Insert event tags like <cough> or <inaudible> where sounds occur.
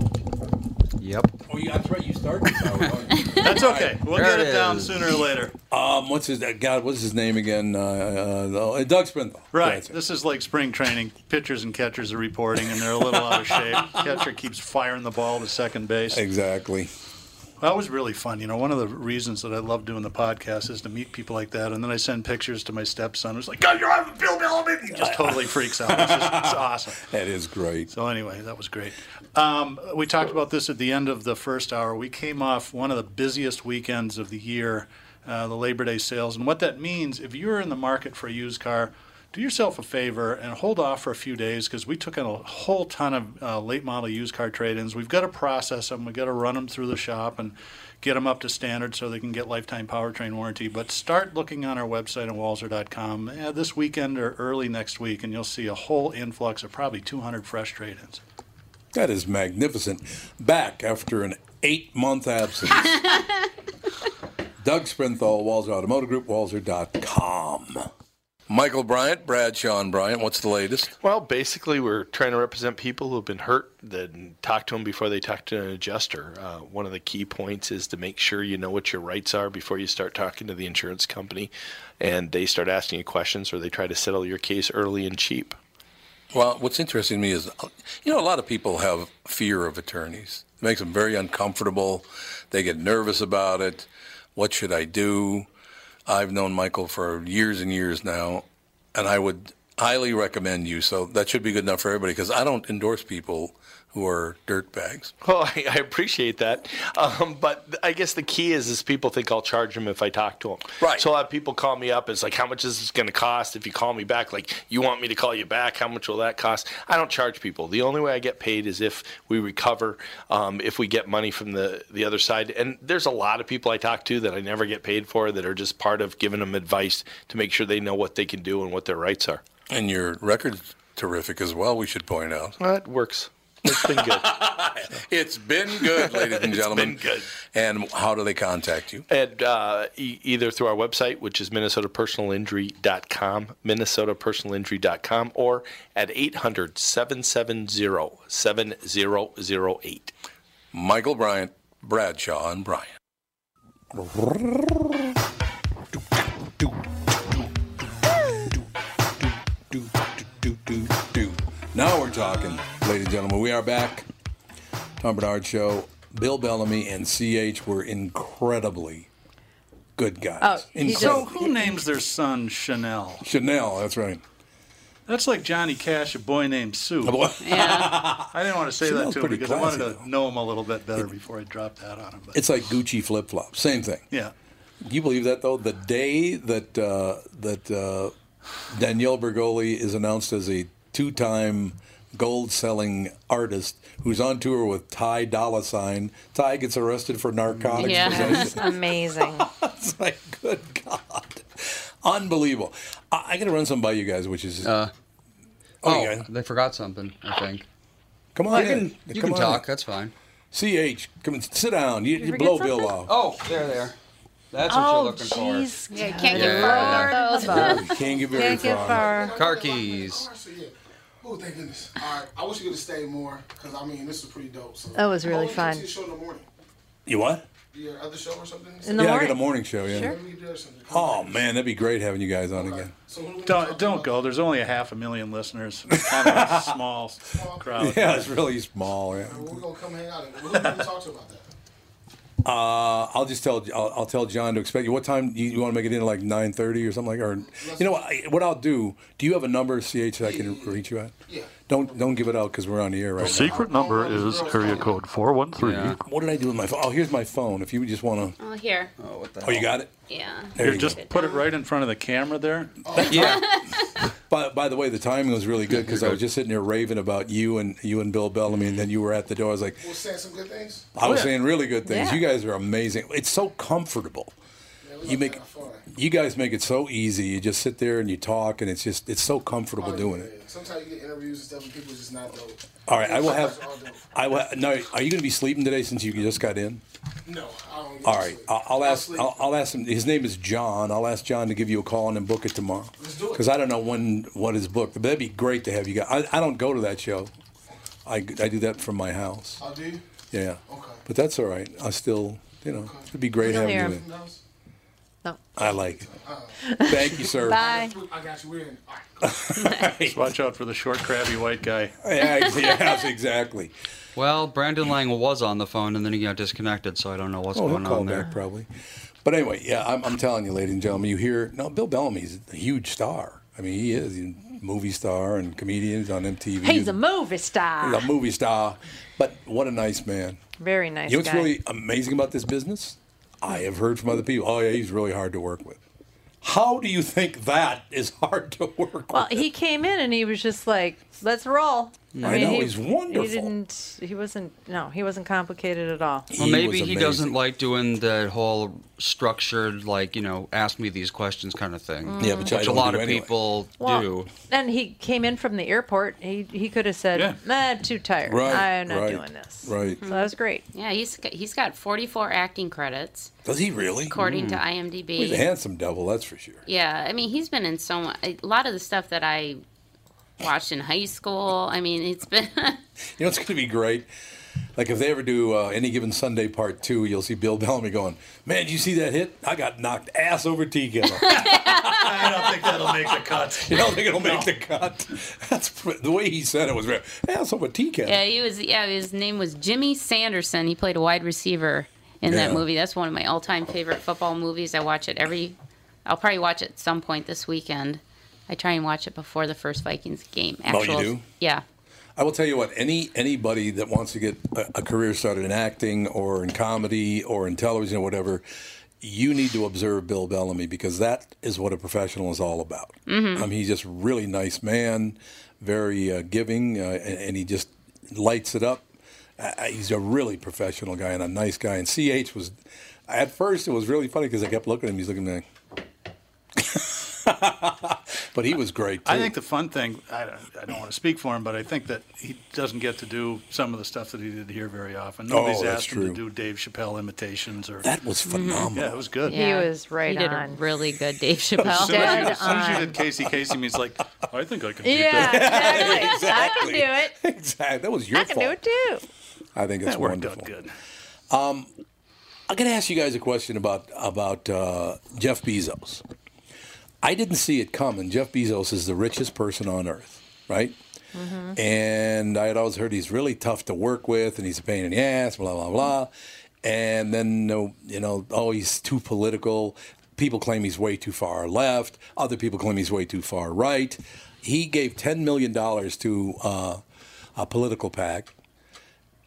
Yep. Oh, yeah, that's right. You started. That's okay. We'll There get it it down is. sooner or later. um, what's his God? What's his name again? Uh, uh, oh, Doug Sprinthal. Right. That's it. This is like spring training. Pitchers and catchers are reporting, and they're a little out of shape. Catcher keeps firing the ball to second base. Exactly. That was really fun. You know, one of the reasons that I love doing the podcast is to meet people like that. And then I send pictures to my stepson who's like, God, you're uh, on with Bill Bellamy. He just totally freaks out. It's, just, it's awesome. <laughs> That is great. So, anyway, that was great. Um, we talked about this at the end of the first hour. We came off one of the busiest weekends of the year, uh, the Labor Day sales. And what that means, if you're in the market for a used car, do yourself a favor and hold off for a few days because we took in a whole ton of uh, late model used car trade ins. We've got to process them, we've got to run them through the shop and get them up to standard so they can get lifetime powertrain warranty. But start looking on our website at walzer.com eh, this weekend or early next week, and you'll see a whole influx of probably 200 fresh trade ins. That is magnificent. Back after an eight month absence. Doug Sprinthal, Walzer Automotive Group, Walzer.com. Michael Bryant, Brad Sean Bryant, what's the latest? Well, basically, we're trying to represent people who have been hurt, then talk to them before they talk to an adjuster. Uh, one of the key points is to make sure you know what your rights are before you start talking to the insurance company and they start asking you questions or they try to settle your case early and cheap. Well, what's interesting to me is, you know, a lot of people have fear of attorneys. It makes them very uncomfortable. They get nervous about it. What should I do? I've known Michael for years and years now, and I would highly recommend you. So that should be good enough for everybody because I don't endorse people who are dirtbags. <laughs> Well, I, I appreciate that, um, but th- I guess the key is is people think I'll charge them if I talk to them. Right. So a lot of people call me up. It's like, how much is this going to cost if you call me back? Like, you want me to call you back? How much will that cost? I don't charge people. The only way I get paid is if we recover, um, if we get money from the the other side. And there's a lot of people I talk to that I never get paid for that are just part of giving them advice to make sure they know what they can do and what their rights are. And your record's terrific as well, we should point out. Well, it works. It's been good. It's been good, <laughs> ladies and gentlemen. been good. And how do they contact you? And uh, e- either through our website, which is minnesotapersonalinjury.com, minnesotapersonalinjury.com, or at 800-770-7008. Michael Bryant, Bradshaw, and Bryant. Now we're talking, ladies and gentlemen. We are back. Tom Bernard Show. Bill Bellamy and CH were incredibly good guys. Oh, he So, Incredible. who names their son Chanel? Chanel, that's right. That's like Johnny Cash, a boy named Sue. <laughs> Yeah. I didn't want to say Chanel's that to him pretty because I wanted classy, to know him a little bit better before I dropped that on him. But It's like Gucci flip flops. Same thing. yeah, Do you believe that though? The day that uh, that uh, Danielle Bergoli is announced as a two-time gold-selling artist who's on tour with Ty Dolla Sign, Ty gets arrested for narcotics Yeah. <laughs> possession. It's amazing. <laughs> It's like, good God, unbelievable! I, I got to run some by you guys, which is oh, Uh, Oh, you guys- they forgot something. I think. come on you in, can, you come can on talk. in. That's fine. Ch, come and sit down. You, you forget blow Bill something? off. Oh, there they are. That's what you're oh, looking for. jeez. Yeah, you can't get Yeah. far <laughs> above <laughs> those. You can't get very Can't get far. Car keys. Oh, thank goodness. All right. I wish you could have stayed more because, I mean, this is pretty dope. So. That was really Oh, we can fun. see the show in the morning. You what? Your other show or something? In the yeah, I morning. got a morning show. Yeah. Sure. We can do something. Oh man, that'd be great having you guys on again. So what do we don't talk don't about? go. There's only a half a million listeners. Kind <laughs> of a small crowd. Yeah, it's really small. Yeah. We're going to come hang out. and- Who are we going to talk to about that? Uh, I'll just tell I'll, I'll tell John to expect you. What time you, you want to make it in? Like nine thirty or something like. Or you know what? I, what I'll do? Do you have a number, Ch, that I can reach you at? Yeah. Don't don't give it out because we're on the air right now. Secret number is area code 413. Yeah. What did I do with my phone? Oh, here's my phone. If you just want to. Oh, here. Oh, what the Oh, you got it. Yeah. There Here, you just go. put it right in front of the camera there. Oh, Yeah. <laughs> By, by the way, the timing was really good because I was just sitting there raving about you and you and Bill Bellamy, and then you were at the door. I was like, We'll say some good things. Oh, Oh, I was saying really good things. Yeah. You guys are amazing. It's so comfortable. Yeah, we You left make that far. You guys make it so easy. You just sit there and you talk, and it's just it's so comfortable doing it. Oh, Sometimes you get interviews and stuff, and people just not dope. All right, I will have. All dope. I will. No, are you going to be sleeping today since you just got in? No, I don't. Get All to right, sleep. I'll, I'll ask. sleep. I'll, I'll ask him. His name is John. I'll ask John to give you a call and then book it tomorrow. Let's do it. Because I don't know when what is booked. But that'd be great to have you guys. I, I don't go to that show. I, I do that from my house. I'll do. you? Yeah. Okay. But that's all right. I still, you know, it'd be great You'll having hear you. him. in. Something else? No. I like it. Thank you, sir. Bye. I got you. We're in. All right. Just watch out for the short, crabby white guy. <laughs> Yeah, ex- yes, exactly. Well, Brandon Lang was on the phone and then he got disconnected, so I don't know what's Oh, he'll going call on there. back probably. But anyway, yeah, I'm, I'm telling you, ladies and gentlemen, you hear no Bill Bellamy's a huge star. I mean, he is a movie star and comedians on MTV. He's a movie star. a movie star, but what a nice man. Very nice You know what's guy. really amazing about this business? I have heard from other people, oh yeah, he's really hard to work with. How do you think that is hard to work well, with? he came in and he was just like, "Let's roll." I know, he's He wonderful. didn't. He wasn't. No, he wasn't complicated at all. Well, He maybe was he amazing. doesn't like doing that whole structured, like, you know, ask me these questions kind of thing. Yeah, but I Which a don't lot do of anyway. people Mm. Well, do. And he came in from the airport. He he could have said, Yeah. "Nah, "I'm too tired. Right, I'm not right, doing this." right. So that was great. Yeah, he's got- he's got 44 acting credits Does he really? according to He's a IMDb. handsome devil, that's for sure. Yeah, I mean he's been in so much, a lot of the stuff that I watched in high school. I mean it's been <laughs> You know, it's going to be great. Like if they ever do uh, any given Sunday part two, you'll see Bill Bellamy going, "Man, did you see that hit? I got knocked ass over <laughs> tea kettle." I don't think that'll make the cut. <laughs> you don't think it'll make the cut? <laughs> That's pr- the way he said it was real. Ass over tea kettle. yeah he was yeah his name was Jimmy Sanderson. He played a wide receiver in Yeah. that movie. That's one of my all time favorite football movies. I watch it every. I'll probably watch it at some point this weekend. I try and watch it before the first Vikings game. Oh, you Actual, do? Yeah. I will tell you what. Any anybody that wants to get a, a career started in acting or in comedy or in television or whatever, you need to observe Bill Bellamy because that is what a professional is all about. Mm-hmm. I mean, he's just a really nice man, very uh, giving, uh, and, and he just lights it up. Uh, uh, he's a really professional guy and a nice guy. And CH was, at first, it was really funny because I kept looking at him. He's looking at me. <laughs> but he was great too. <laughs> I think the fun thing, I don't, I don't want to speak for him, but I think that he doesn't get to do some of the stuff that he did here very often. Nobody's Oh, that's asked true. him to do Dave Chappelle imitations or. that was phenomenal. yeah, it was good. Mm-hmm. He was right He did a on. really good Dave As soon as, Chappelle. you, Dead as soon as you on. did Casey Casey, he's like, I think I can do Yeah, that. exactly. I can do it. Exactly. That was your I can fault. do it too. I think it's That worked wonderful. out good. I'm going to ask you guys a question about about uh, Jeff Bezos. I didn't see it coming. Jeff Bezos is the richest person on earth, right? Mm-hmm. And I had always heard he's really tough to work with, and he's a pain in the ass, blah blah blah. And then uh, you know, oh, he's too political. People claim he's way too far left. Other people claim he's way too far right. He gave ten million dollars to uh, a political pack,